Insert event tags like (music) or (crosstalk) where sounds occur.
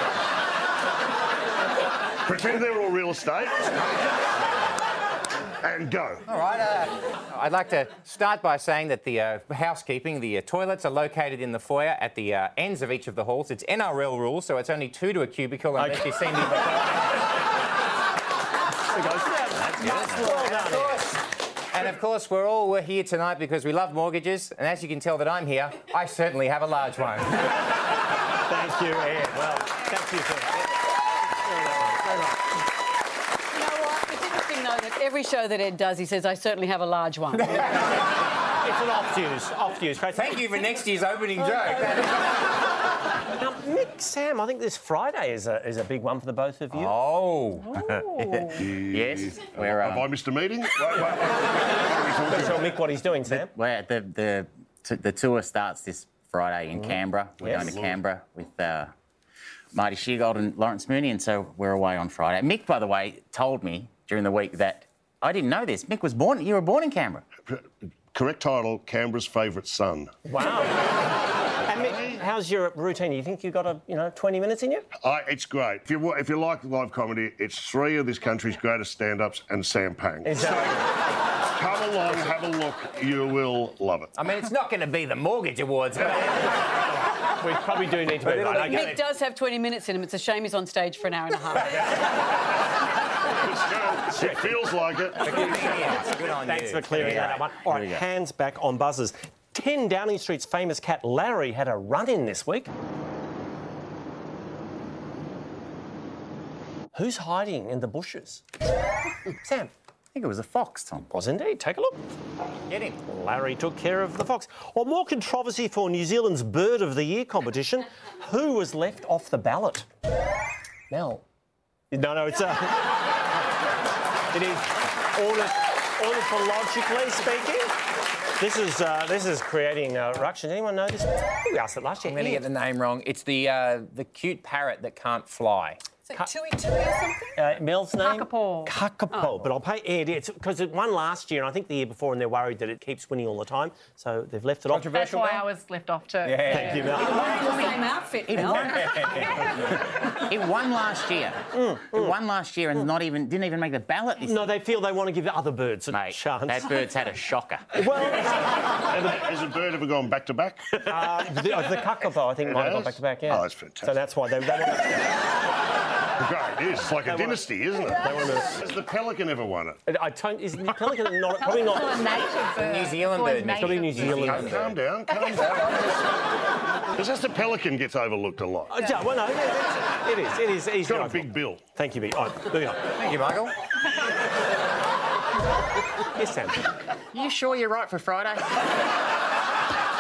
Pretend they're all real estate. and go. All right. Uh, I'd like to start by saying that the uh, housekeeping, the uh, toilets are located in the foyer at the uh, ends of each of the halls. It's NRL rules, so it's only two to a cubicle unless you see me. And of course, we're all we're here tonight because we love mortgages, and as you can tell that I'm here, I certainly have a large one. Thank you, Ed. Well, thank you for You know what? It's interesting though that every show that Ed does, he says, "I certainly have a (laughs) large one." It's an opt use. Opt use. Thank you for next year's (laughs) opening joke. Now, Mick, Sam, I think this Friday is a, is a big one for the both of you. Oh. (laughs) yes. Where Have um, I missed a meeting? Tell Mick what he's doing, Sam. where the the t- the tour starts this Friday in Canberra. We're Mm-hmm. Yes. going to Canberra with. Uh, Marty Sheargold and Lawrence Mooney, and so we're away on Friday. Mick, by the way, told me during the week that I didn't know this. Mick was born, you were born in Canberra. Correct title Canberra's favourite son. Wow. and Mick, how's your routine? You think you got a you know 20 minutes in you? I, it's great. If you, wa- if you like live comedy, it's three of this country's greatest stand ups and Sam Pang. So come (laughs) along, have a look. You will love it. I mean, it's not going to be the mortgage awards, but (laughs) We probably do need to move on. Okay. Mick does have 20 minutes in him. It's a shame he's on stage for an hour and a (laughs) half. It feels like it. good on Thanks you. for clearing Yeah. that up. All right, hands back on buzzers. 10 Downing Street's famous cat Larry had a run in this week. Who's hiding in the (laughs) bushes? Sam. I think it was a fox, Tom. Was indeed. Take a look. Get him. Larry took care of the fox. Or more controversy for New Zealand's Bird of the Year competition. Who was left off the ballot? Mel. No, no, it's uh it is ornith- ornithologically speaking. This is uh, this is creating uh, ructions. Anyone know this? We asked it last year. I'm going to get the name wrong. It's the uh, the cute parrot that can't fly. Ka- Tui Tui or something? uh, Mel's name? Kakapo. but I'll pay Ed. It's because it won last year and I think the year before, and they're worried that it keeps winning all the time, so they've left it off. That's why I was left off too. Yeah. Thank you, Mel. Same outfit, (laughs) It Mel. won. it won last year. It won last year and not even didn't even make the ballot. This Mm, no, they feel they want to give the other birds a chance. That bird's had (laughs) a shocker. Has a bird ever gone back to back? Uh, the, the kakapo, I think, It might have gone has? back to back, yeah. Oh, that's fantastic. So that's why they. they Great, it is. It's like They a wanna- dynasty, isn't it? They wanna- Has the pelican ever won it? I don't. Is the pelican not? Probably not. It's a native bird. New Zealand It's a bird, Nick. It's probably New native Zealand. bird. bird. Calm down, calm down. It's just the pelican gets overlooked a lot. Oh, yeah, well, no, yeah, that's- it is. It is. He's got a not- big bill. Thank you, Mick. All right, moving on. Thank you, Michael. Yes, Sam. you sure you're right for Friday?